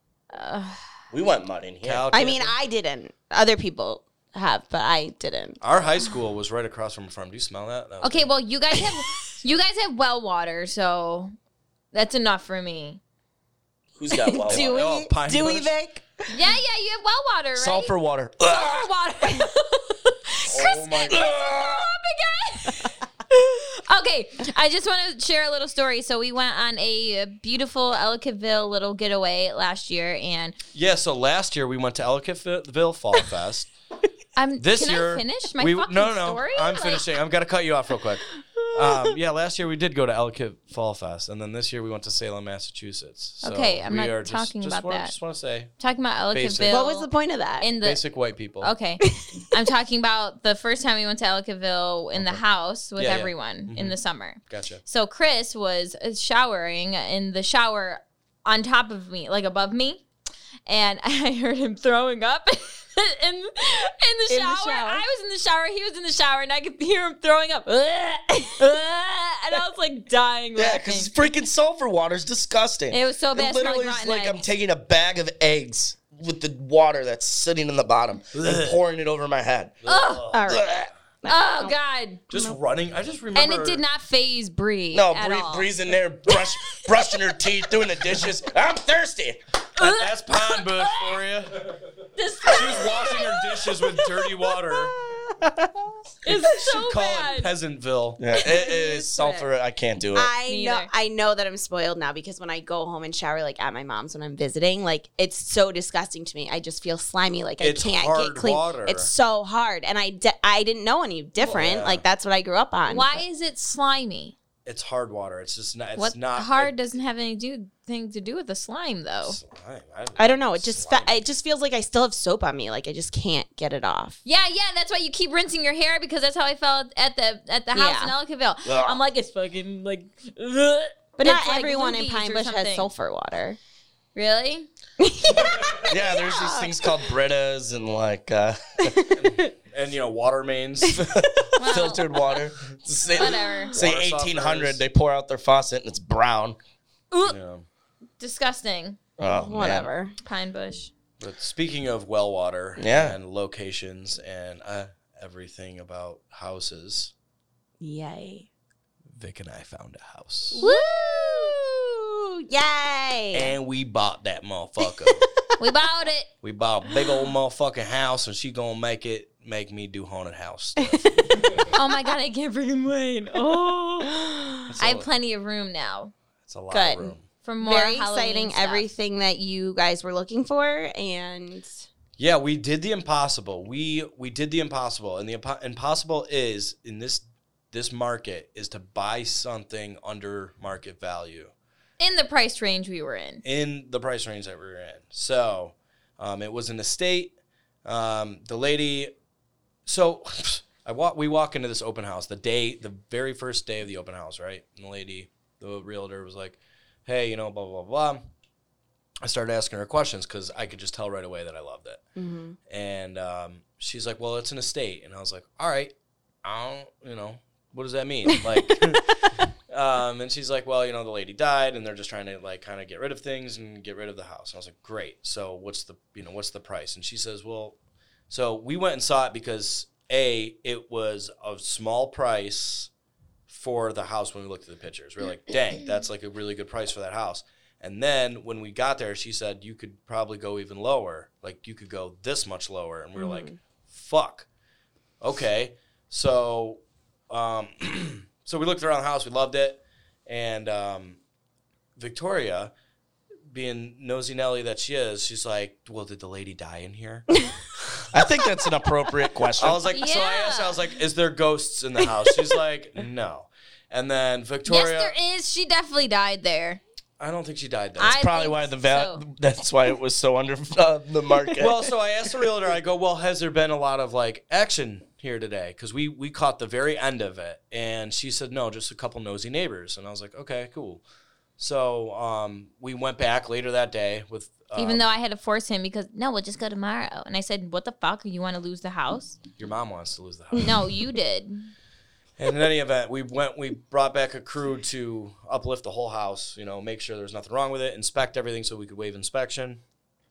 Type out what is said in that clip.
We want mud in here. Cow I kid. mean I didn't. Other people have, but I didn't. our high school was right across from a farm. Do you smell that? That was- Okay, well you guys have you guys have well water, so that's enough for me. Who's got well Do water? we? oh, Pine do we, Bush? Vic? Yeah, yeah, you have well water, right? Sulfur water. Oh Sulfur water. Chris, my Chris, grow up again. okay, I just want to share a little story. So we went on a beautiful Ellicottville little getaway last year, and Yeah. So last year we went to Ellicottville Fall Fest. I'm This can year I finish my we fucking no no no. story. I'm Like, finishing. I'm gonna cut you off real quick. Um, yeah, last year we did go to Ellicott Fall Fest, and then this year we went to Salem, Massachusetts. So Okay, I'm we not are just- talking just about wanna- that. Just want to say, talking about Basic. Ellicottville. What was the point of that? in the basic white people. Okay. I'm talking about the first time we went to Ellicottville in the house Uh-huh. with Yeah, Mm-hmm. yeah. everyone in the summer. Gotcha. So Chris was uh, showering in the shower on top of me, like above me. And I heard him throwing up in, in, the, In the shower. shower. I was in the shower. He was in the shower, and I could hear him throwing up. and I was like dying Yeah, laughing. because freaking sulfur water is disgusting. It was so bad, It it smelled literally like is rotten like I'm eggs. taking a bag of eggs with the water that's sitting in the bottom and pouring it over my head. All right. oh God! Just running. I just And remember. it did not phase Bree. No, at Bree, all. Bree's in there brush, brushing her teeth, doing the dishes. I'm thirsty. That's Pine Bush for you. This She was washing her dishes with dirty water. is so Call bad. it Peasantville. Yeah, it- it is sulfur. I can't do it. I Me know either. I know that I'm spoiled now because when I go home and shower like at my mom's when I'm visiting, like it's so disgusting to me. I just feel slimy, like It's I can't hard get clean. water. It's so hard, and I de- I didn't know any different. Like that's what I grew up on. Why is it slimy? It's hard water. It's just not. It's What not hard doesn't have any do thing to do with the slime though. I, I don't know. It just fe- it just feels like I still have soap on me. Like I just can't get it off. Yeah, yeah, that's why you keep rinsing your hair because that's how I felt at the at the Yeah. house in Ellicottville. Ugh. I'm like it's fucking like But It's not like everyone in loogies Pine or Bush something. has sulfur water. Really? yeah, there's These things called Britas and like uh, and you know water mains, Wow. filtered water. Say, Whatever. say Water 1800, softeners. they pour out their faucet and it's brown. Ooh, Yeah. Disgusting. Oh, Man. Whatever. Pine bush. But speaking of well water Yeah. and locations and uh, everything about houses, Yay. Vic and I found a house. Woo! Yay! And we bought that motherfucker. We bought it. we bought a big old motherfucking house and she gonna make it make me do haunted house stuff. Oh my god, I can't freaking wait. Oh, I have plenty of room now It's a lot Good. of room. for more Very Halloween exciting. stuff. Everything that you guys were looking for, and Yeah, we did the impossible. We we did the impossible, and the impo- impossible is in this this market is to buy something under market value in the price range we were in. in the price range that we were in. So, um, it was an estate. Um, the lady, so I walk. We walk into this open house the day, the very first day of the open house, right? And the lady, the realtor, was like, "Hey, you know, blah blah blah." I started asking her questions because I could just tell right away that I loved it. Mm-hmm. And um, she's like, "Well, it's an estate," and I was like, "All right, I don't, you know, what does that mean?" Like, um, and she's like, "Well, you know, the lady died, and they're just trying to like kind of get rid of things and get rid of the house." And I was like, "Great. So what's the, you know, what's the price?" And she says, "Well, so we went and saw it because a it was a small price." for the house when we looked at the pictures. We are like, dang, that's like a really good price for that house. And then when we got there, she said you could probably go even lower. Like you could go this much lower. And we were like, fuck. Okay. So um so we looked around the house, we loved it. And um Victoria, being nosy Nelly that she is, she's like, Well, did the lady die in here? I think that's an appropriate question. I was like, so I asked, I was like, is there ghosts in the house? She's like, no. And then Victoria, Yes, there is. She definitely died there. I don't think she died there. I Probably think why the val- so. that's why it was so under uh, the market. well, so I asked the realtor, I go, well, has there been a lot of like action here today? Because we we caught the very end of it, and she said no, just a couple nosy neighbors, and I was like, okay, cool. So um, we went back later that day with um, Even though I had to force him because no, we'll just go tomorrow. And I said, "What the fuck? You want to lose the house? your mom wants to lose the house. No, you did. And in any event, we went, we brought back a crew to uplift the whole house, you know, make sure there's nothing wrong with it, inspect everything so we could waive inspection.